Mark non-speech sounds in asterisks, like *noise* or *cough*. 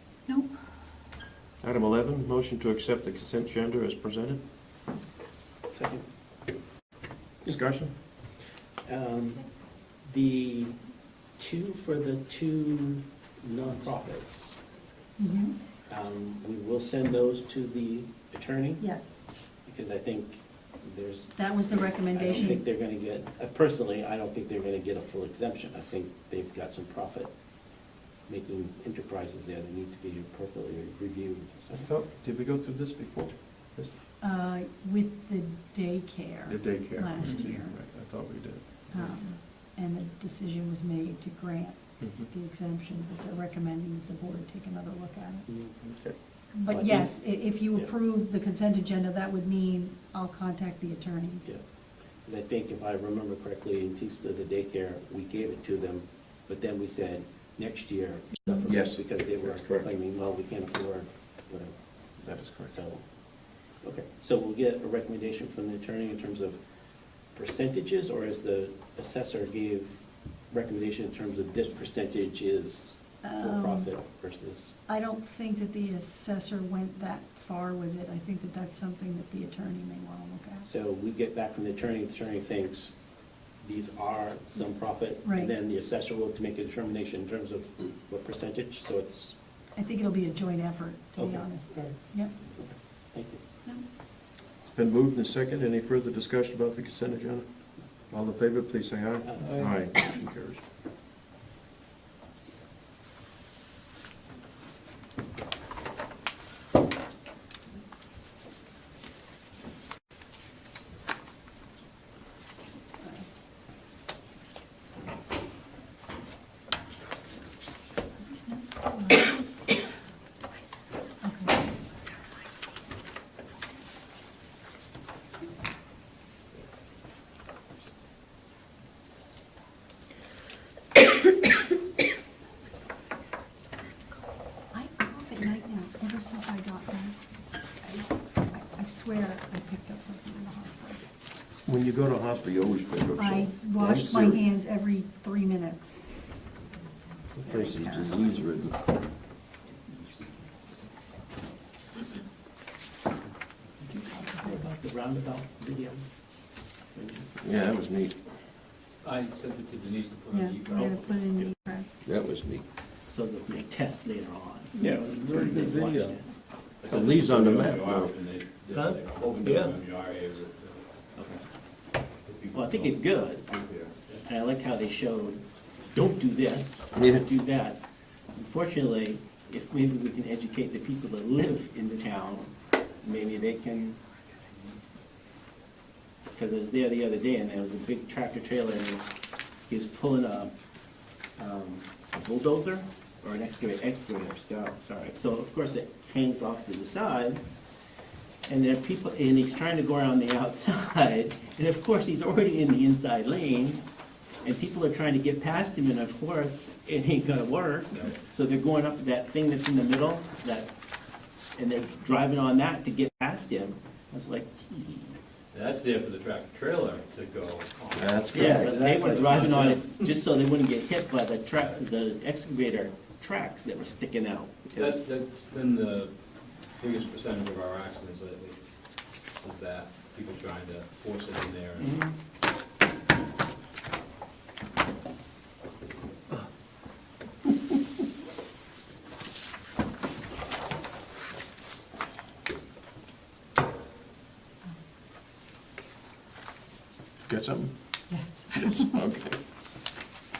Nope. Item 11, motion to accept the consent agenda as presented. Second. Discussion? Um, The two for the two nonprofits, Yes, um, we will send those to the attorney, yeah, because I think there's, that was the I don't think recommendation. they're gonna get, uh, personally, I don't think they're gonna get a full exemption. I think they've got some profit-making enterprises there that need to be appropriately reviewed. so. did we go through this before? Uh, with the daycare, daycare. Last year. I thought we did. um, and the decision was made to grant Mhm. the exemption, but they're recommending that the board take another look at it. Okay. I But think- yes, i- if you Yeah. approve the consent agenda, that would mean I'll contact the attorney. Yeah, because I think if I remember correctly, in Teamster, the daycare, we gave it to them, but then we said, next year, suffer this," Yes, because they were that's correct. claiming, well, we can't afford, whatever. That is correct. So, okay, so we'll get a recommendation from the attorney in terms of percentages, or as the assessor gave recommendation in terms of this percentage is Um, for-profit versus, I don't think that the assessor went that far with it. I think that that's something that the attorney may want to look at. so we get back from the attorney, the attorney thinks these are some profit. Right. And then the assessor will to make a determination in terms of what percentage, so it's, I think it'll be a joint effort, to okay. be honest. All right, Yep. okay. Thank you. No. It's been moved and second. Any further discussion about the consent agenda? All in favor, please say aye. Aye. Motion carries. These notes still on? Okay. I cough at night now, ever since I got there. I- I- I swear I picked up something in the hospital. When you go to hospital, you always pick up I something. wash my I'm serious. hands every three minutes. This Place is disease ridden. Did you talk about the roundabout video? Yeah, that was neat. I sent it to Denise to put Yeah, on we're gonna the put it in the track. That was neat. So that we test later on. Yeah, Very good video. The leaves on the map, wow. And they, they Huh? opened Yeah. up MURA, it was, uh, the people Well, I think it's good, don't do that. and I like how they showed, don't do this, Yeah. don't do that. Unfortunately, if maybe we can educate the people that live in the town, maybe they can, because I was there the other day, and there was a big tractor trailer, and he was- he was pulling a um, a bulldozer, or an excavator, excavator, so- sorry. So of course, it hangs off to the side, and there are people, and he's trying to go around the *laughs* outside, and of course, he's already in the inside lane, and people are trying to get past him, and of course, it ain't gonna work. So they're going up that thing that's in the middle, that, and they're driving on that to get past him. I was like, gee. That's there for the tractor trailer to go on. That's Yeah, correct. but they were driving on it just so they wouldn't get hit by the track, the excavator tracks that were sticking out. That's, that's been the biggest percentage of our accidents lately, is that people trying to force it in there. and- Mhm. Got something? Yes. Yes, okay.